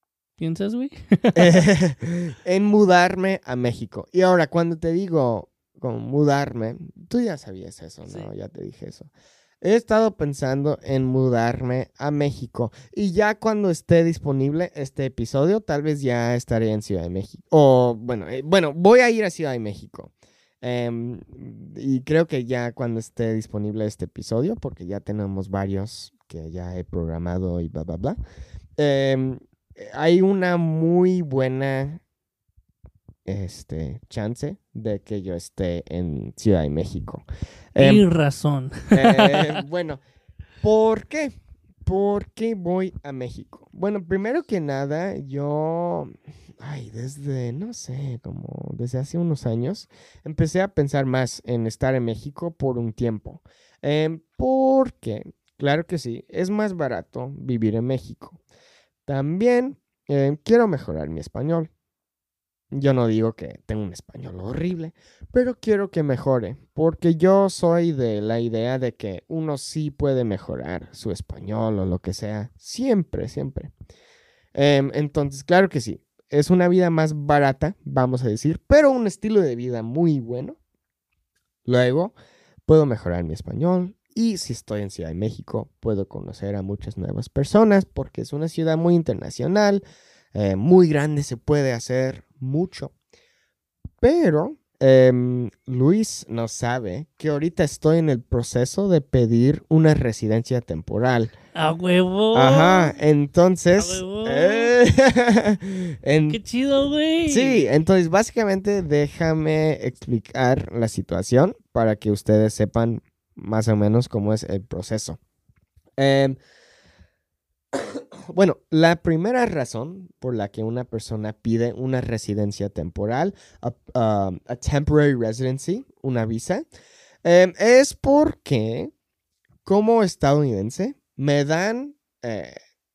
¿Piensas, güey? en mudarme a México. Y ahora, cuando te digo con mudarme, tú ya sabías eso, ¿no? Sí. Ya te dije eso. He estado pensando en mudarme a México. Y ya cuando esté disponible este episodio, tal vez ya estaré en Ciudad de México. O, bueno, eh, bueno, voy a ir a Ciudad de México. Em, y creo que ya cuando esté disponible este episodio, porque ya tenemos varios que ya he programado y bla, bla, bla. em, hay una muy buena este, chance de que yo esté en Ciudad de México. Em, Y razón. eh, bueno, ¿por qué? ¿Por qué voy a México? Bueno, primero que nada, yo, ay, desde, no sé, como desde hace unos años, empecé a pensar más en estar en México por un tiempo. Em, porque, claro que sí, es más barato vivir en México. También em, quiero mejorar mi español. Yo no digo que tengo un español horrible, pero quiero que mejore, porque yo soy de la idea de que uno sí puede mejorar su español o lo que sea, siempre, siempre. Em, entonces, claro que sí, es una vida más barata, vamos a decir, pero un estilo de vida muy bueno. Luego, puedo mejorar mi español y si estoy en Ciudad de México, puedo conocer a muchas nuevas personas, porque es una ciudad muy internacional, eh, muy grande, se puede hacer mucho. Pero em, Luis no sabe que ahorita estoy en el proceso de pedir una residencia temporal. A huevo. Ajá, entonces... A huevo. eh, en- Qué chido, güey. Sí, entonces básicamente déjame explicar la situación para que ustedes sepan más o menos cómo es el proceso. Em, bueno, la primera razón por la que una persona pide una residencia temporal, a, temporary residency, una visa, em, es porque como estadounidense me dan eh,